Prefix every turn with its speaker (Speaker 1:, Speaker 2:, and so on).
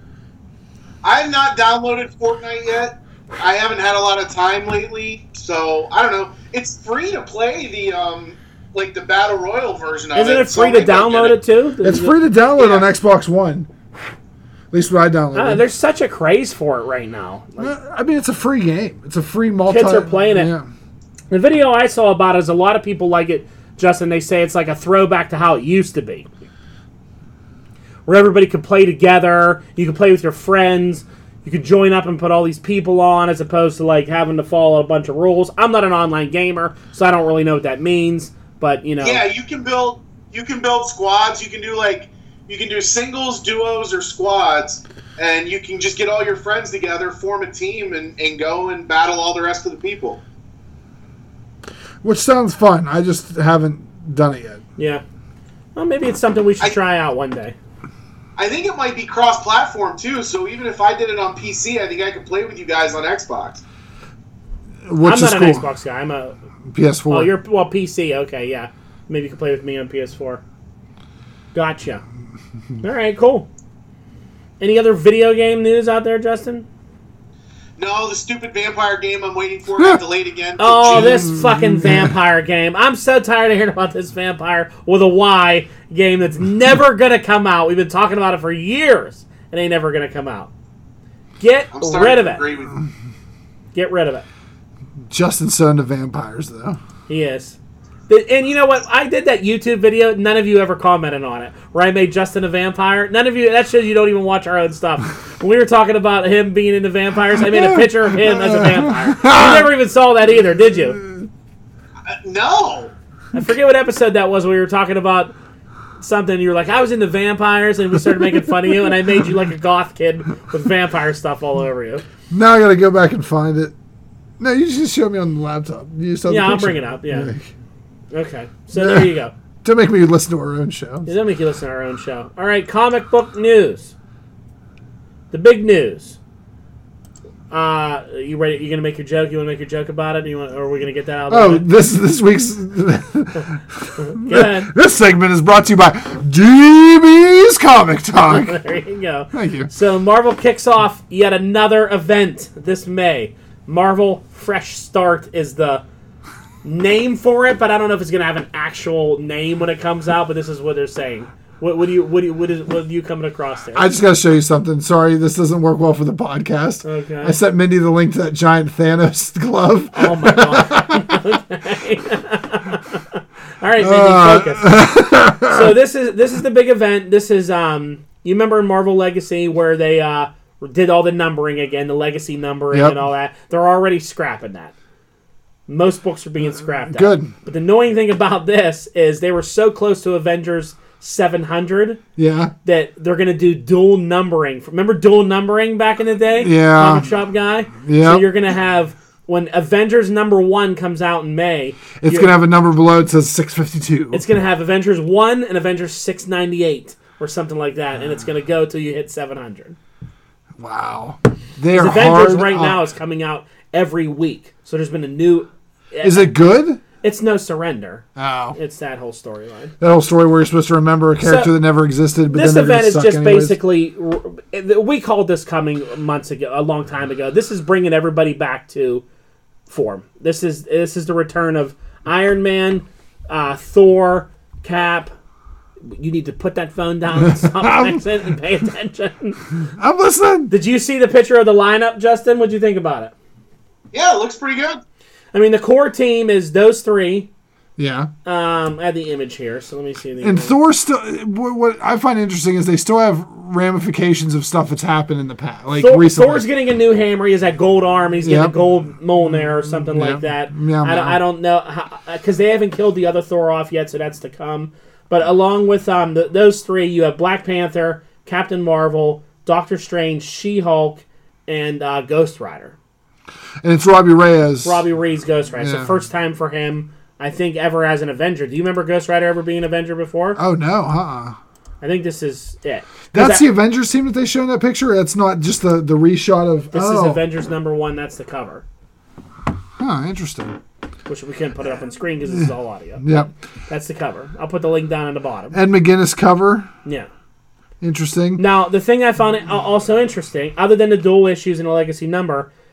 Speaker 1: I have not downloaded Fortnite yet. I haven't had a lot of time lately, so I don't know. It's free to play the um like the battle royal version of
Speaker 2: Isn't
Speaker 1: it.
Speaker 2: it
Speaker 1: so
Speaker 2: free
Speaker 1: I
Speaker 2: to
Speaker 1: might go get
Speaker 2: download it too?
Speaker 3: It's free to download
Speaker 1: Yeah.
Speaker 3: on Xbox One. At least what I
Speaker 2: Ah,
Speaker 3: downloaded. Uh,
Speaker 2: there's such a craze for it right now. Like,
Speaker 3: I mean, it's a free game. It's a free multi.
Speaker 2: are playing it.
Speaker 3: Yeah.
Speaker 2: the video I saw about it is a lot of people like it, Justin. They say it's like a throwback to how it used to be, where everybody could play together. You could play with your friends. You could join up and put all these people on, as opposed to like having to follow a bunch of rules. I'm not an online gamer, so I don't really know what that means. But you know,
Speaker 1: Yeah, you can build you can build squads. You can do like you can do singles, duos, or squads, and you can just get all your friends together, form a team, and, and go and battle all the rest of the people.
Speaker 3: Which sounds fun. I just haven't done it yet.
Speaker 2: yeah. Well, maybe it's something we should
Speaker 1: I-
Speaker 2: try out one day.
Speaker 1: I think it might be cross-platform too. So even if I did it on PC, I think I could play with you guys on Xbox.
Speaker 3: Which
Speaker 2: I'm
Speaker 3: is
Speaker 2: not
Speaker 3: cool.
Speaker 2: an Xbox guy. I'm a
Speaker 3: PS4.
Speaker 2: Oh, you're well PC. Okay, yeah. Maybe you can play with me on PS4. Gotcha. All right, cool. Any other video game news out there, Justin?
Speaker 1: No, the stupid vampire game I'm waiting for got delayed again. to
Speaker 2: Oh,
Speaker 1: June.
Speaker 2: this fucking vampire game. I'm so tired of hearing about this vampire with a Y game that's never gonna come out. We've been talking about it for years, and ain't never gonna come out. Get
Speaker 1: I'm starting
Speaker 2: rid of
Speaker 1: to
Speaker 2: it.
Speaker 1: agree with you.
Speaker 2: Get rid of it.
Speaker 3: Justin's so into vampires, though.
Speaker 2: He is. Th- And you know what? I did that YouTube video. None of you ever commented on it. Where I made Justin a vampire. None of you. That shows you don't even watch our own stuff. When we were talking about him being into vampires, I made a picture of him as a vampire. You never even saw that either, did you?
Speaker 1: Uh, no,
Speaker 2: I forget what episode that was. Where we were talking about something. You were like, I was into vampires, and we started making fun of you, and I made you like a goth kid with vampire stuff all over you.
Speaker 3: Now I gotta go back and find it. No, you just show me on the laptop. You just have the
Speaker 2: Yeah, I'll
Speaker 3: picture.
Speaker 2: bring it up. Yeah. Okay. So there you go.
Speaker 3: Don't make me listen to our own show.
Speaker 2: Does that make you listen to our own show? All right, comic book news. The big news. Uh, you ready? You gonna make your joke? You want to make your joke about it? You want, or are we gonna get that out?
Speaker 3: Oh,
Speaker 2: Of the
Speaker 3: this this week's
Speaker 2: way? Go ahead.
Speaker 3: this segment is brought to you by DB is comic talk.
Speaker 2: there you go.
Speaker 3: Thank you.
Speaker 2: So Marvel kicks off yet another event this May. Marvel Fresh Start is the name for it, but I don't know if it's going to have an actual name when it comes out. But this is what they're saying. What, what do you what do you, what is what are you coming across there?
Speaker 3: I just gotta show you something. Sorry, this doesn't work well for the podcast.
Speaker 2: Okay.
Speaker 3: I sent Mindy the link to that giant Thanos glove.
Speaker 2: oh my god. Okay. All right, Mindy,
Speaker 3: Uh.
Speaker 2: focus. so this is this is the big event. This is um you remember in Marvel Legacy where they uh did all the numbering again, the legacy numbering
Speaker 3: Yep.
Speaker 2: and all that. They're already scrapping that. Most books are being scrapped. out.
Speaker 3: Uh, Good.
Speaker 2: But the annoying thing about this is they were so close to Avengers 700
Speaker 3: Yeah.
Speaker 2: that they're gonna do dual numbering. Remember dual numbering back in the day?
Speaker 3: Yeah.
Speaker 2: Comic shop guy.
Speaker 3: Yeah.
Speaker 2: So you're gonna have when Avengers number one comes out in May.
Speaker 3: It's
Speaker 2: you're-
Speaker 3: gonna have a number below it says six fifty two.
Speaker 2: It's gonna have Avengers one and Avengers six ninety eight or something like that, and it's gonna go till you hit seven hundred.
Speaker 3: Wow. They are
Speaker 2: Avengers
Speaker 3: hard
Speaker 2: right
Speaker 3: up.
Speaker 2: now is coming out every week, so there's been a new.
Speaker 3: Is it good?
Speaker 2: It's no surrender.
Speaker 3: Oh.
Speaker 2: It's that whole storyline.
Speaker 3: That whole story where you're supposed to remember a character
Speaker 2: So,
Speaker 3: that never existed, but
Speaker 2: this
Speaker 3: then they're
Speaker 2: event is
Speaker 3: gonna suck
Speaker 2: just
Speaker 3: anyways.
Speaker 2: basically we called this coming months ago a long time ago this is bringing everybody back to form this is this is the return of iron man uh, thor cap you need to put that phone down and stop accent and pay attention
Speaker 3: I'm listening.
Speaker 2: did you see the picture of the lineup justin what'd you think about it
Speaker 1: Yeah, it looks pretty good.
Speaker 2: i mean the core team is those three
Speaker 3: Yeah.
Speaker 2: um, i have the image here so let me see the
Speaker 3: And
Speaker 2: image.
Speaker 3: Thor still. What, what I find interesting is they still have ramifications of stuff that's happened in the past, like
Speaker 2: Thor,
Speaker 3: recently.
Speaker 2: Thor's getting a new hammer. He has that gold arm. He's getting
Speaker 3: Yep.
Speaker 2: a gold Mjolnir or something
Speaker 3: Yeah.
Speaker 2: like that.
Speaker 3: Yeah,
Speaker 2: I, don't,
Speaker 3: yeah.
Speaker 2: I don't know because they haven't killed the other Thor off yet, so that's to come. But along with um th those three, you have Black Panther, Captain Marvel, Doctor Strange, She Hulk, and uh, Ghost Rider.
Speaker 3: and it's Robbie Reyes.
Speaker 2: Robbie Reed's Ghost Rider.
Speaker 3: Yeah.
Speaker 2: So first time for him, I think, ever as an Avenger. Do you remember Ghost Rider ever being an Avenger before?
Speaker 3: Oh no, uh-uh.
Speaker 2: I think this is it. 'Cause
Speaker 3: That's the
Speaker 2: that-
Speaker 3: Avengers team that they show in that picture. That's not just the the reshot of.
Speaker 2: this
Speaker 3: oh,
Speaker 2: is Avengers number one. That's the cover,
Speaker 3: huh, interesting.
Speaker 2: which we couldn't put it up on screen because this is all audio.
Speaker 3: Yep.
Speaker 2: That's the cover. I'll put the link down at the bottom.
Speaker 3: Ed McGuinness cover.
Speaker 2: Yeah.
Speaker 3: Interesting.
Speaker 2: Now, the thing I found al- also interesting, other than the dual issues and a legacy number,